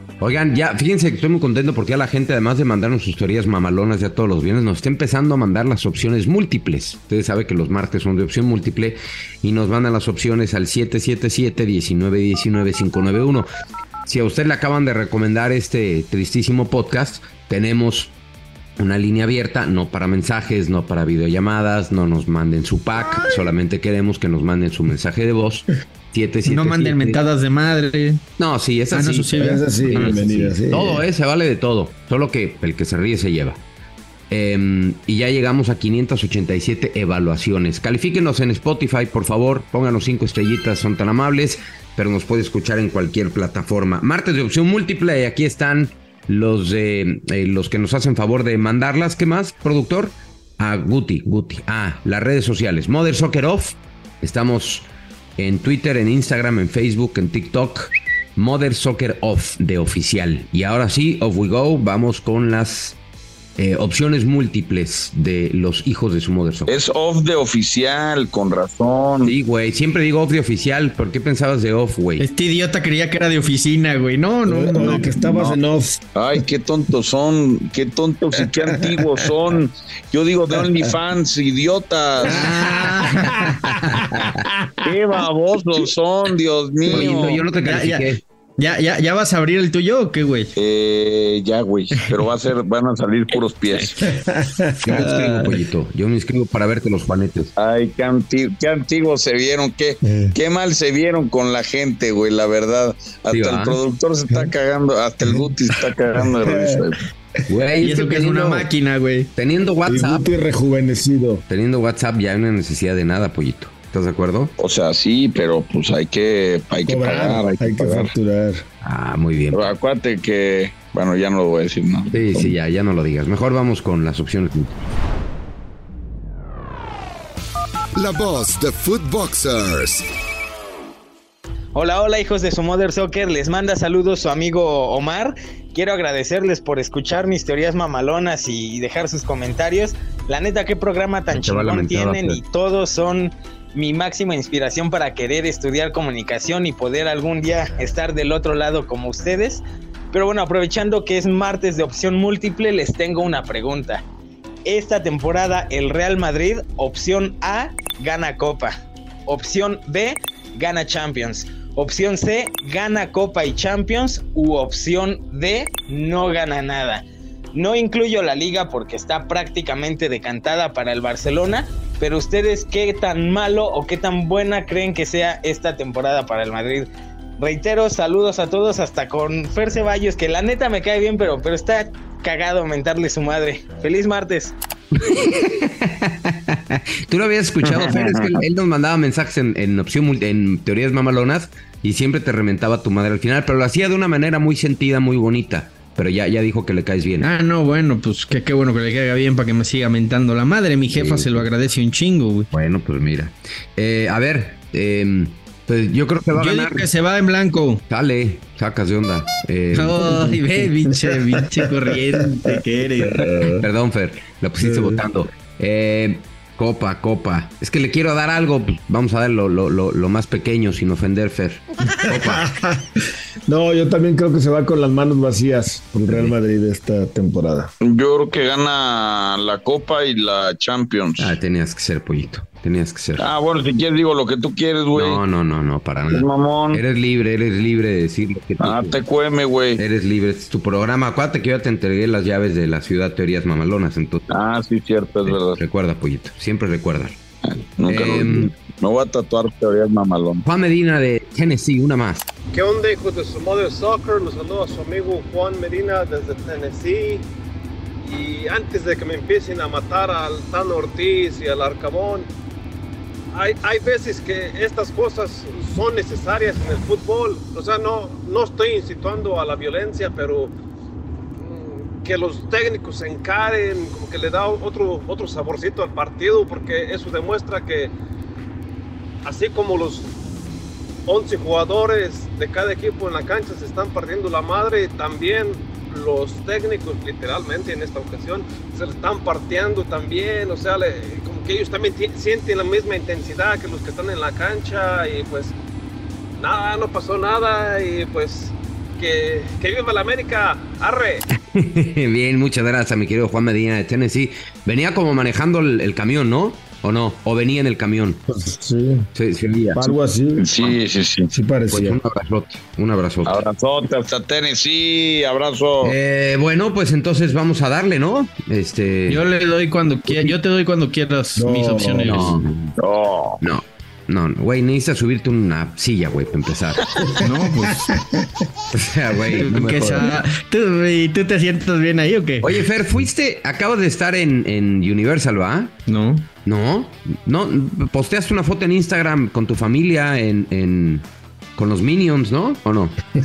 oigan, ya, fíjense que estoy muy contento porque ya la gente, además de mandarnos sus teorías mamalonas ya todos los viernes, nos está empezando a mandar las opciones múltiples. Ustedes saben que los martes son de opción múltiple y nos mandan las opciones al 777-1919-591. Si a usted le acaban de recomendar este tristísimo podcast, tenemos una línea abierta, no para mensajes, no para videollamadas, no nos manden su pack, solamente queremos que nos manden su mensaje de voz. 777. No manden mentadas de madre. No, sí, es Ah, no, así. sí, Es así, No, no, sí. Todo, eh, se vale de todo. Solo que el que se ríe se lleva. Em, y ya llegamos a 587 evaluaciones. Califíquenos en Spotify, por favor. Pónganos cinco estrellitas, son tan amables. Pero nos puede escuchar en cualquier plataforma. Martes de opción múltiple. Aquí están los, eh, los que nos hacen favor de mandarlas. ¿Qué más, productor? A Guti, Guti. Ah, las redes sociales. Mother Soccer Off. Estamos en Twitter, en Instagram, en Facebook, en TikTok. Mother Soccer Off de oficial. Y ahora sí, off we go. Vamos con las eh, opciones múltiples de los hijos de su Mother Soccer. Es off de oficial, con razón. Sí, güey. Siempre digo off de oficial. ¿Por qué pensabas de off, güey? Este idiota creía que era de oficina, güey. No, no, no. de que estabas en off. Ay, qué tontos son, qué tontos y qué antiguos son. Yo digo de OnlyFans, idiotas. Qué babosos son, Dios mío. Yo no te Ya, ya. ¿Ya, ya, ¿Ya vas a abrir el tuyo o qué, güey? Eh, ya, güey, pero va a ser, van a salir puros pies. Yo me inscribo, pollito. Yo me inscribo para verte los juanetes. Ay, qué, anti- qué antiguos se vieron, qué, qué mal se vieron con la gente, güey, la verdad. Hasta Sí, el productor se está cagando, hasta el Guti se está cagando de risa. Güey, Y eso que es una máquina, güey. Teniendo WhatsApp. Guti rejuvenecido. Teniendo WhatsApp ya hay una necesidad de nada, pollito. ¿Estás de acuerdo? O sea, sí, pero pues hay que, hay que Cobrar, pagar, hay, hay que que pagar. facturar. Ah, muy bien. Pero acuérdate que, bueno, ya no lo voy a decir, ¿no? Sí, sí, ya, ya no lo digas. Mejor vamos con las opciones. La voz de Footboxers. Hola, hola hijos de su Mother Soccer, les manda saludos su amigo Omar. Quiero agradecerles por escuchar mis teorías mamalonas y dejar sus comentarios. La neta, qué programa tan chingón tienen Fer. y todos son mi máxima inspiración para querer estudiar comunicación y poder algún día estar del otro lado como ustedes. Pero bueno, aprovechando que es martes de opción múltiple, les tengo una pregunta. Esta temporada el Real Madrid, opción A, gana Copa. Opción B, gana Champions. Opción C, gana Copa y Champions. U opción D, no gana nada. No incluyo la liga porque está prácticamente decantada para el Barcelona. Pero ustedes, ¿qué tan malo o qué tan buena creen que sea esta temporada para el Madrid? Reitero, saludos a todos, hasta con Fer Ceballos, que la neta me cae bien, pero, pero está cagado mentarle su madre. Feliz martes. Tú lo habías escuchado, Fer, es que él, nos mandaba mensajes en, en opción en teorías mamalonas y siempre te rementaba tu madre al final, pero lo hacía de una manera muy sentida, muy bonita. Pero ya, ya dijo que le caes bien. Ah, no, bueno, pues que qué bueno que le caiga bien para que me siga mentando la madre. Mi jefa Sí, se lo agradece un chingo, güey. Bueno, pues mira. Eh, a ver, eh, pues yo creo que va a Yo digo que se va en blanco. Dale, sacas de onda. Eh, Ay, ve, pinche, pinche corriente que eres. Perdón, Fer, la pusiste votando. Eh, copa, copa. Es que le quiero dar algo. pues, Vamos a dar lo, lo- lo- lo más pequeño, sin ofender, Fer. Copa. No, yo también creo que se va con las manos vacías por Real Madrid esta temporada. Yo creo que gana la Copa y la Champions. Ah, tenías que ser, pollito. Tenías que ser. Ah, bueno, si quieres digo lo que tú quieres, güey. No, no, no, no, para nada. mamón. Eres libre, eres libre de decir lo que tú Ah, te cueme, güey. Eres libre, este es tu programa. Acuérdate que yo ya te entregué las llaves de la ciudad Teorías Mamalonas, entonces. Ah, sí, cierto, es verdad. Recuerda, pollito. Siempre recuerda. Nunca lo Em, olvido. Me voy a tatuar teorías mamalón. Juan Medina de Tennessee, una más. ¿Qué onda, hijos de su Mother Soccer? Los saludo a su amigo Juan Medina desde Tennessee. Y antes de que me empiecen a matar al Tano Ortiz y al Arcabón, hay, hay veces que estas cosas son necesarias en el fútbol. O sea, no, no estoy incitando a la violencia, pero mm, que los técnicos se encaren, como que le da otro, otro saborcito al partido, porque eso demuestra que así como los 11 jugadores de cada equipo en la cancha se están partiendo la madre, también los técnicos literalmente en esta ocasión se le están partiendo también, o sea, le- que ellos también sienten la misma intensidad que los que están en la cancha y pues nada, no pasó nada y pues que, que viva la América, arre. Bien, muchas gracias, mi querido Juan Medina de Tennessee. Venía como manejando el camión, ¿no? ¿O no? ¿O venía en el camión? Pues, sí, Sí, sí, venía. algo así. Sí, sí, sí. Sí Pues parecía. un abrazote, un abrazote. Abrazote hasta Tennessee, abrazo. Eh, bueno, pues entonces vamos a darle, ¿no? Este. Yo le doy cuando quieras, yo te doy cuando quieras No, mis opciones. No, No. no, no, no, güey, necesitas subirte una silla, güey, para empezar. No, pues. O sea, güey, no ¿Tú, y ¿Tú te sientas bien ahí o qué? Oye, Fer, fuiste, acabas de estar en, en Universal, ¿va? No. No, no, posteaste una foto en Instagram con tu familia en, en con los Minions, ¿no? ¿O no?